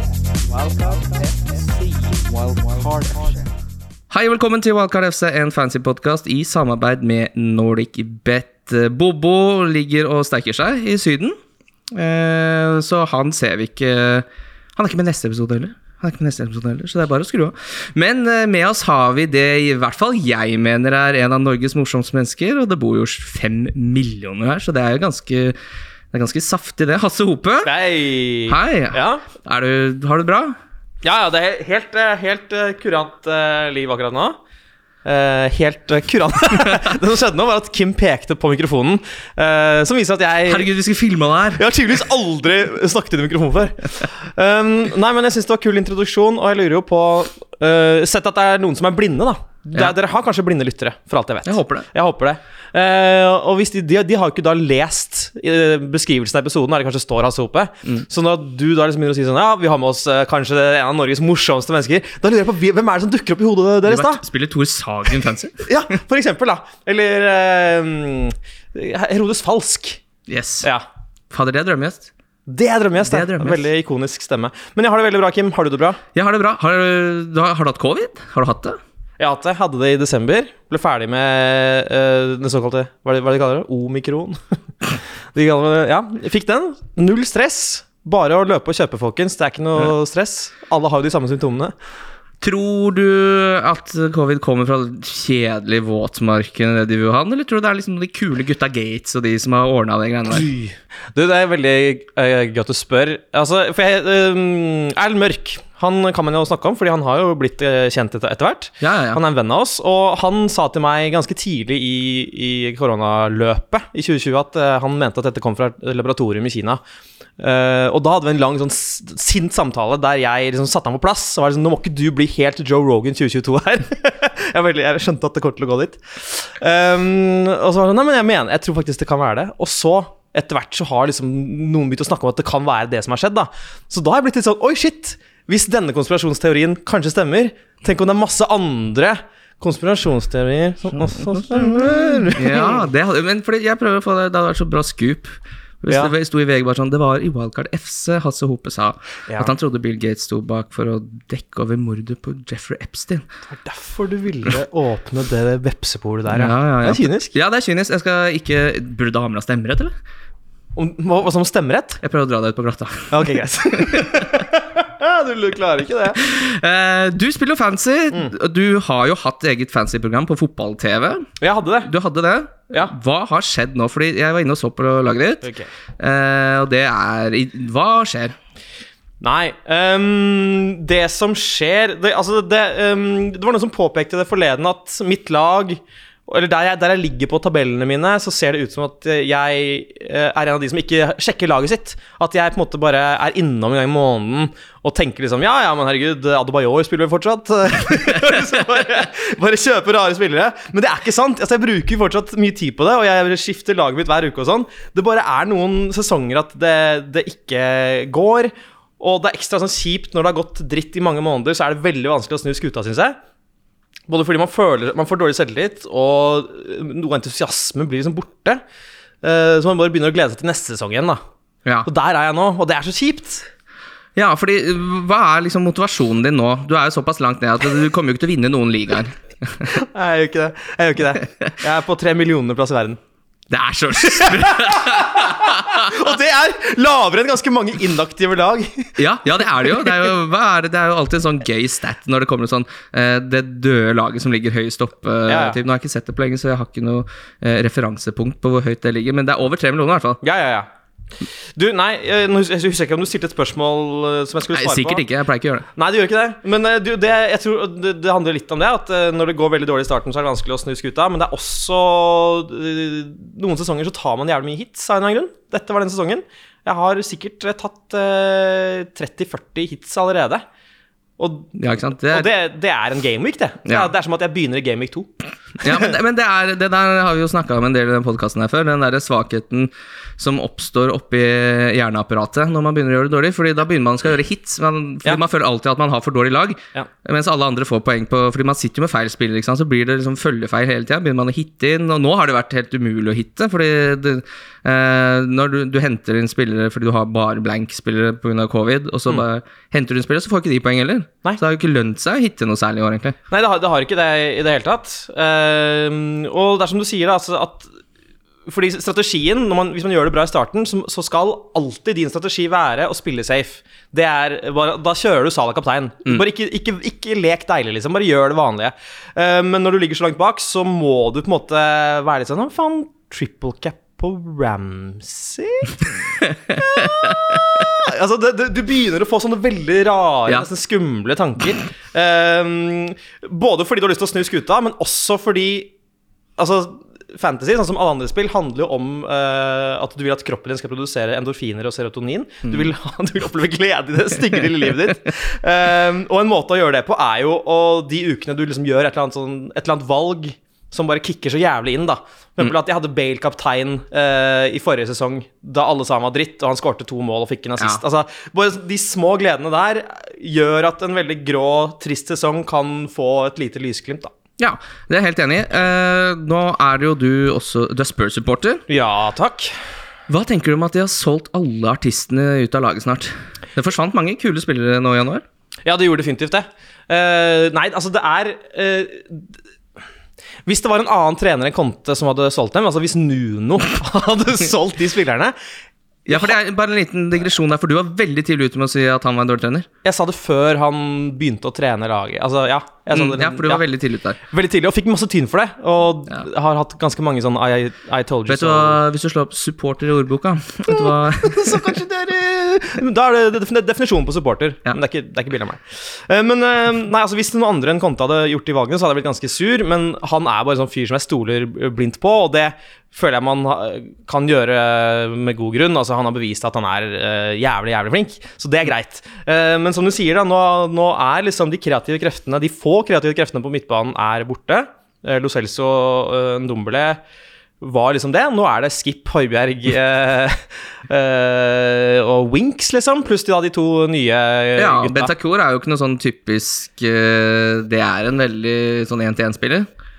Wildcard FC. Hei, velkommen til Wildcard FC, en fancy podkast i samarbeid med Nordic Bet. Bobo ligger og steiker seg i Syden, eh, så han ser vi ikke Han er ikke med neste episode heller. Han er ikke med neste episode heller, Så det er bare å skru av. Men eh, med oss har vi det i hvert fall jeg mener er en av Norges morsomste mennesker, og det bor jo fem millioner her, så det er jo ganske det er ganske saftig, det. Hasse Hope. Hei! Hei. Ja. Du, har du det bra? ja, ja, det er helt, eh, helt eh, kurant eh, liv akkurat nå. Uh, helt uh, kurant. det som skjedde nå, var at Kim pekte på mikrofonen, Uh, som viser at jeg Herregud, vi skal filme det her. Jeg har tydeligvis aldri snakket i mikrofonen mikrofon før. Um, nei, men jeg syns det var kul introduksjon, og jeg lurer jo på Sett at det er noen som er blinde, da. Ja. er- Dere har kanskje blinde lyttere, for alt jeg vet. Jeg håper det. Jeg håper det. Eh, og hvis de, de, de har jo ikke da lest eh, beskrivelsen av episoden, der det kanskje står Hasse Hope. Mm. Så når du da liksom begynner å si sånn Ja, vi har med oss eh, kanskje en av Norges morsomste mennesker, da lurer jeg på hvem er det som dukker opp i hodet deres, da? Spiller Tor Sagen fancy? Ja, for eksempel, da. Eller eh, Herodes Falsk. Yes. Ja. Fader, det er drømmegjest. Det er drømmegjest. Det er drømmegjest. Veldig ikonisk stemme. Men jeg har det veldig bra, Kim. Har du det bra? Jeg har det bra. Har, du, har du hatt covid? Har du hatt det? Jeg at jeg. Hadde det i desember. Ble ferdig med uh, den såkalte Hva er det hva er det de kaller det? Omikron. de kaller det, ja, jeg fikk den. Null stress. Bare å løpe og kjøpe, folkens. Det er ikke noe stress. Alle har jo de samme symptomene. Tror du at covid kommer fra kjedelig våtmarken nede i Wuhan, eller tror du det er liksom de kule gutta Gates og de som har ordna de greiene der? Du, det er veldig uh, godt å spørre. Altså, for jeg um, Erlend Mørk, han kan man jo snakke om, fordi han har jo blitt eh, kjent etter, hvert. Ja, ja, ja. Han er en venn av oss, og han sa til meg ganske tidlig i, i koronaløpet i 2020 at eh, han mente at dette kom fra et laboratorium i Kina. Uh, og da hadde vi en lang sånn sint samtale der jeg liksom satte ham på plass. Og var liksom, Nå må ikke du bli helt Joe Rogan 2022 her. jeg, veldig, jeg skjønte at det kom til å gå dit. Um, og så var det sånn Nei, men jeg mener Jeg tror faktisk det kan være det. Og så etter hvert så har liksom noen begynt å snakke om at det kan være det som har skjedd. da Så da har jeg blitt litt sånn Oi, shit! Hvis denne konspirasjonsteorien kanskje stemmer, tenk om det er masse andre konspirasjonsteorier som også stemmer. Ja, det hadde, men fordi jeg prøver å få det Det hadde vært så bra scoop. Hvis Ja. det sto i VG bare sånn Det var i Wildcard FC Hasse Hope sa Ja. at han trodde Bill Gates sto bak for å dekke over mordet på Jeffrey Epstein. Det var derfor du ville åpne det vepsepolet der, Ja, ja, ja. Det er kynisk. Ja, det er kynisk. Jeg skal ikke Burde Hamra stemmerett, eller? Om, hva, hva som stemmerett? Jeg prøver å dra deg ut på glatta. Ja, ok, greit. du klarer ikke det. Eh, du spiller jo fancy. Mm. Du har jo hatt eget fancy-program på fotball-TV. Jeg hadde det. Du hadde det. Ja. Hva har skjedd nå? Fordi jeg var inne og så på laget ditt. Ok. Eh, og det er Hva skjer? Nei, um, det som skjer det, altså det, um, det var noen som påpekte det forleden at mitt lag eller der jeg, der jeg ligger på tabellene mine, så ser det ut som at jeg eh, er en av de som ikke sjekker laget sitt. At jeg på en måte bare er innom en gang i måneden og tenker liksom Ja, ja, men herregud, Adebayor spiller vel fortsatt? bare, bare kjøper rare spillere. Men det er ikke sant. Altså, jeg bruker fortsatt mye tid på det, og jeg skifter laget mitt hver uke og sånn. Det bare er noen sesonger at det, det ikke går. Og det er ekstra sånn kjipt når det har gått dritt i mange måneder, så er det veldig vanskelig å snu skuta, syns jeg. Både fordi man føler man får dårlig selvtillit, og noe entusiasme blir liksom borte. Eh, Så man bare begynner å glede seg til neste sesong igjen, da. Ja. Og der er jeg nå, og det er så kjipt. ja, fordi hva er liksom motivasjonen din nå? Du er jo såpass langt ned at du kommer jo ikke til å vinne noen ligaer. Jeg gjør ikke det. Jeg gjør ikke det. Jeg er på tre millioner plass i verden. Det er så Og det er lavere enn ganske mange inaktive lag. Ja, ja, det er det jo. Det er jo, hva er det? det er jo alltid en sånn gøy stat når det kommer sånn uh, Det døde laget som ligger høyest oppe. Uh, Ja, ja. Nå har jeg ikke sett det på lenge, så jeg har ikke noe uh, referansepunkt på hvor høyt det ligger. Men det er over tre millioner, i hvert fall. Ja, ja, ja. Du, nei, eh, jeg husker ikke om du stilte et spørsmål eh, som jeg skulle Nei, sikkert på. ikke. Jeg pleier ikke å gjøre det. Nei, du gjør ikke det. Men eh, du, det, jeg tror det, det handler litt om det. At når det går veldig dårlig i starten, så er det vanskelig å snu skuta. Men det er også Noen sesonger så tar man jævlig mye hits av en eller annen grunn. Dette var den sesongen. Jeg har sikkert tatt eh, 30-40 hits allerede. Og, Ja? Det og er, det, det er en gameweek, det. Ja. det er som at jeg begynner i gameweek 2. ja, men, det, men det, er, det der har vi jo snakka om en del i den podkasten her før. Den derre svakheten som oppstår oppi hjerneapparatet når man begynner å gjøre det dårlig. Fordi da begynner man skal gjøre hits. Man, fordi Ja. man føler alltid at man har for dårlig lag. Ja. Mens alle andre får poeng på Fordi man sitter jo med feil spiller, så blir det liksom følgefeil hele tida. Begynner man å hitte inn, og nå har det vært helt umulig å hitte. Fordi det, eh, når du, du henter inn spillere fordi du har bare blank-spillere pga. covid, og så bare henter du inn spillere, så får ikke de poeng heller. Mm. Nei. Så det har jo ikke lønt seg å hitte noe særlig i år, egentlig. Nei, det har, det har ikke det i det hele tatt. Uh, og det er som du sier, altså at fordi strategien, man, hvis man gjør det bra i starten, så, så skal alltid din strategi være å spille safe. Det er bare, Da kjører du Salah kaptein. Bare ikke, ikke, ikke lek deilig, liksom. Bare gjør det vanlige. Uh, men når du ligger så langt bak, så må du på en måte være litt sånn «Å, Faen, triple cap på Ramsey? altså, det, det, du begynner å få sånne veldig rare, Ja. nesten skumle tanker. Um, både fordi du har lyst til å snu skuta, men også fordi Altså, fantasy, sånn som alle andre spill, handler jo om uh, at du vil at kroppen din skal produsere endorfiner og serotonin. Du, vil, du vil oppleve glede i det stygge lille livet ditt. Um, og en måte å gjøre det på er jo og de ukene du liksom gjør et eller annet, sånn, et eller annet valg som bare kicker så jævlig inn, da. For eksempel at jeg hadde Bale kaptein eh, i forrige sesong da alle sa han var dritt, og han skårte to mål og fikk en assist. Ja. Altså, bare de små gledene der gjør at en veldig grå, trist sesong kan få et lite lysglimt, da. Ja, det er jeg helt enig i. Eh, nå er det jo du også Du er Spurs-supporter. Ja, takk. Hva tenker du om at de har solgt alle artistene ut av laget snart? Det forsvant mange kule spillere nå i januar. Ja, det gjorde definitivt det. Eh, nei, altså, det er eh, Hvis det var en annen trener enn Conte som hadde solgt dem, altså hvis Nuno hadde solgt de spillerne Ja, for det er bare en liten digresjon der, for du var veldig tidlig ute med å si at han var en dårlig trener. Jeg sa det før han begynte å trene laget. Altså, ja. Jeg sa Mm, ja, for du var veldig tidlig ute der. veldig tidlig, og fikk masse tyn for det. Og Ja. har hatt ganske mange sånn I, I told you Vet du hva, Hvis du slår opp 'supporter' i ordboka Vet du hva så kanskje det er eh, Da er det definisjonen på supporter. Ja. Men det er ikke, det er ikke bilde av meg. Eh, Men eh, nei, altså hvis noen andre enn Conte hadde gjort de valgene, så hadde jeg blitt ganske sur. Men han er bare sånn fyr som jeg stoler blindt på, og det føler jeg man kan gjøre med god grunn. Altså Han har bevist at han er uh, jævlig, jævlig flink, så det er greit. Uh, men som du sier, da, nå, nå er liksom de kreative kreftene De få kreative kreftene på midtbanen er borte. Uh, Lo Celso og uh, Ndombele var liksom det. Nå er det Skip, Høibjerg eh, eh, og Winks, liksom. Pluss de, da, de to nye eh, Ja, gutta. Er jo ikke noe sånn typisk Det er en veldig sånn én-til-én-spiller.